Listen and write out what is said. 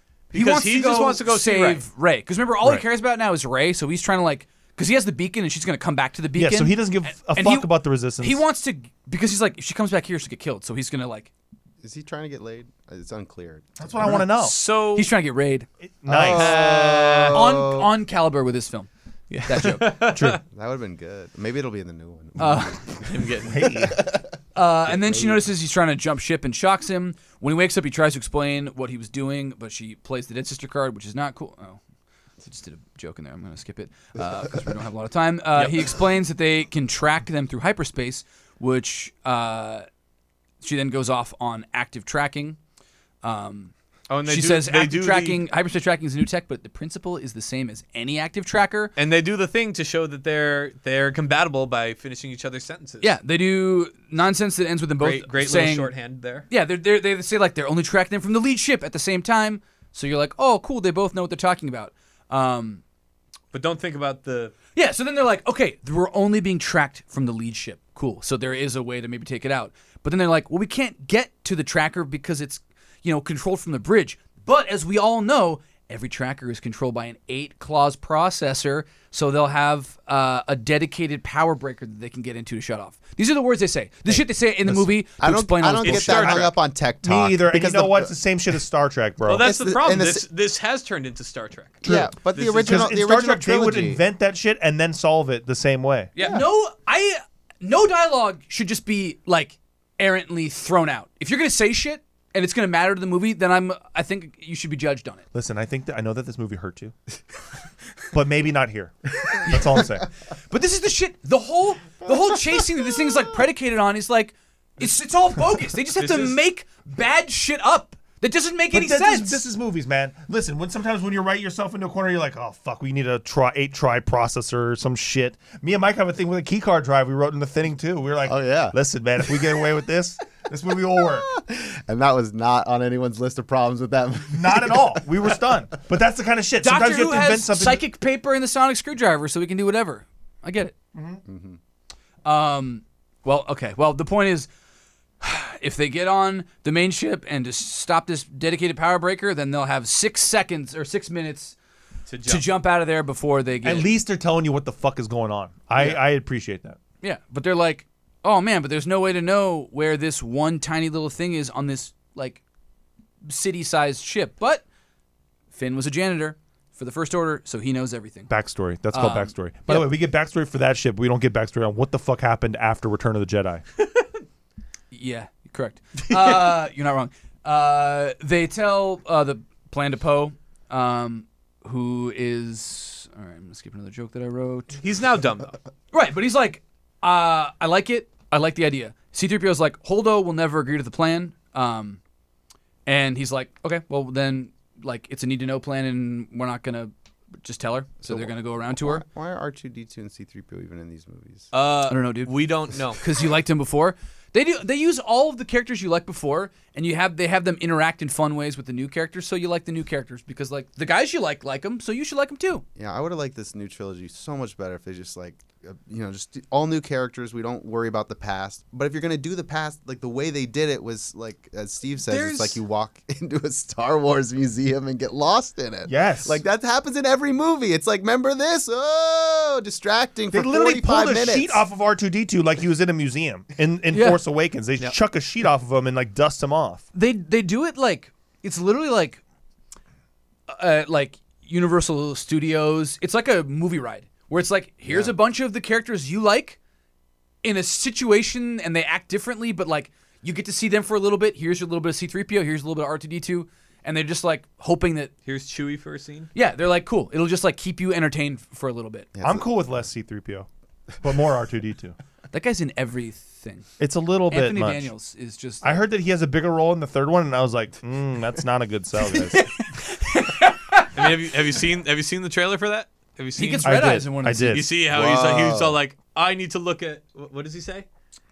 He, because wants he to just go wants to go see Rey. save Ray because remember all Right. he cares about now is Ray, so he's trying to like because he has the beacon and she's gonna come back to the Yeah, beacon. so he doesn't give a and fuck he- about the resistance. He wants to because he's like if she comes back here she'll get killed, so he's gonna like Is he trying to get laid? It's unclear. That's what I want to know. So he's trying to get Rayed uh, nice. on on caliber with his film. Yeah. That joke. Uh, That would have been good. Maybe it'll be in the new one. him getting Hey. Uh, and then she notices he's trying to jump ship and shocks him. When he wakes up, he tries to explain what he was doing, but she plays the dead sister card, which is not cool. Oh, I just did a joke in there. I'm going to skip it because we don't have a lot of time. Uh, He explains that they can track them through hyperspace, which uh, she then goes off on active tracking. Um, Oh, and they she do- says they do active the- tracking, hyperspace tracking is a new tech, but the principle is the same as any active tracker. and they do the thing to show that they're they're compatible by finishing each other's sentences. Yeah, they do nonsense that ends with them both great, great saying, little shorthand there. Yeah, they're, they're, they say like they're only tracking them from the lead ship at the same time. So you're like, oh, cool, they both know what they're talking about. Um, But don't think about the yeah, so then they're like, okay, we're only being tracked from the lead ship. Cool. So there is a way to maybe take it out. But then they're like, well, we can't get to the tracker because it's, you know, controlled from the bridge. But as we all know, every tracker is controlled by an eight clause processor. So they'll have uh, a dedicated power breaker that they can get into to shut off. These are the words they say. The shit they say in the movie to I don't, explain all I don't this get bullshit. Star that hung Trek. up on tech Me talk. either. And you because know the- what? It's the same shit as Star Trek, bro. Well, that's It's the, the- problem. and the this s- this has turned into Star Trek. Yeah, but the This is- original, in the Star original Trek, they would trilogy. invent that shit and then solve it the same way. Yeah. No, I no dialogue should just be like errantly thrown out. If you're gonna say shit and it's gonna matter to the movie, then I'm I think you should be judged on it. Listen, I think that I know that this movie hurt you, but maybe not here. That's all I'm saying. But this is the shit. The whole the whole chasing that this thing is like predicated on is like it's it's all bogus. They just have This to is- make bad shit up that doesn't make any But this sense. is, this is movies, man. Listen, when sometimes when you write yourself into a corner, you're like, oh fuck, we need a tri eight tri processor or some shit. Me and Mike have a thing with a key card drive. We wrote in the thinning too. We were like, Oh, yeah. Listen, man, if we get away with this, this movie will work. and that was not on anyone's list of problems with that. movie. Not at all. We were stunned. But that's the kind of shit. Doctor sometimes you Who have to invent has something. psychic paper and the sonic screwdriver, so we can do whatever. I get it. Mm-hmm. Um. Well, okay. Well, the point is, if they get on the main ship and just stop this dedicated power breaker, then they'll have six seconds or six minutes To jump. to jump out of there before they get. At least they're telling you what the fuck is going on. I, I appreciate that. Yeah, but they're like, oh man, but there's no way to know where this one tiny little thing is on this like city-sized ship. But Finn was a janitor for the First Order, so he knows everything. Backstory. That's Um, called backstory. By yeah. the way, we get backstory for that ship. but We don't get backstory on what the fuck happened after Return of the Jedi. Yeah, correct. uh, you're not wrong. Uh, they tell uh, the plan to Poe, um, who is. All right, I'm going to skip another joke that I wrote. He's now dumb though. Right, but he's like, uh, I like it. I like the idea. C3PO's like, Holdo will never agree to the plan. Um, and he's like, okay, well, then, like, it's a need to know plan, and we're not going to just tell her. So they're going to go around to her. Why are R2D2 and C3PO even in these movies? I don't know, dude we don't know. because you liked him before. They do. They use all of the characters you liked before, and you have they have them interact in fun ways with the new characters. So you like the new characters because like the guys you like like them, so you should like them too. yeah, I would have liked this new trilogy so much better if they just like, uh, you know, just do- all new characters. We don't worry about the past. But if you're gonna do the past, like the way they did it was like, as Steve says, There's- it's like you walk into a Star Wars museum and get lost in it. Yes. like that happens in every movie. It's like, remember this? Oh, distracting They for literally 45 pulled a minutes. sheet off of R two D two like he was in a museum in, in Yeah. Force Awakens. They chuck a sheet off of him and like dust him off. They they do it like it's literally like uh, like Universal Studios. It's like a movie ride where it's like here's a bunch of the characters you like in a situation, and they act differently, but like you get to see them for a little bit. Here's a little bit of C3PO. Here's a little bit of R2D2, and they're just like hoping that Here's Chewie for a scene. Yeah, they're like cool. It'll just like keep you entertained f- for a little bit. I'm cool with less C three PO, but more R two D two. That guy's in everything. It's a little Anthony bit much. Daniels is just. I heard that he has a bigger role in the third one, and I was like, mm, that's not a good sell, guys. I mean, have you have you seen have you seen the trailer for that? Have you seen? gets I Red did. eyes in one of I the did. You see how he's like, he's Wow. all like, I need to look at wh- what does he say?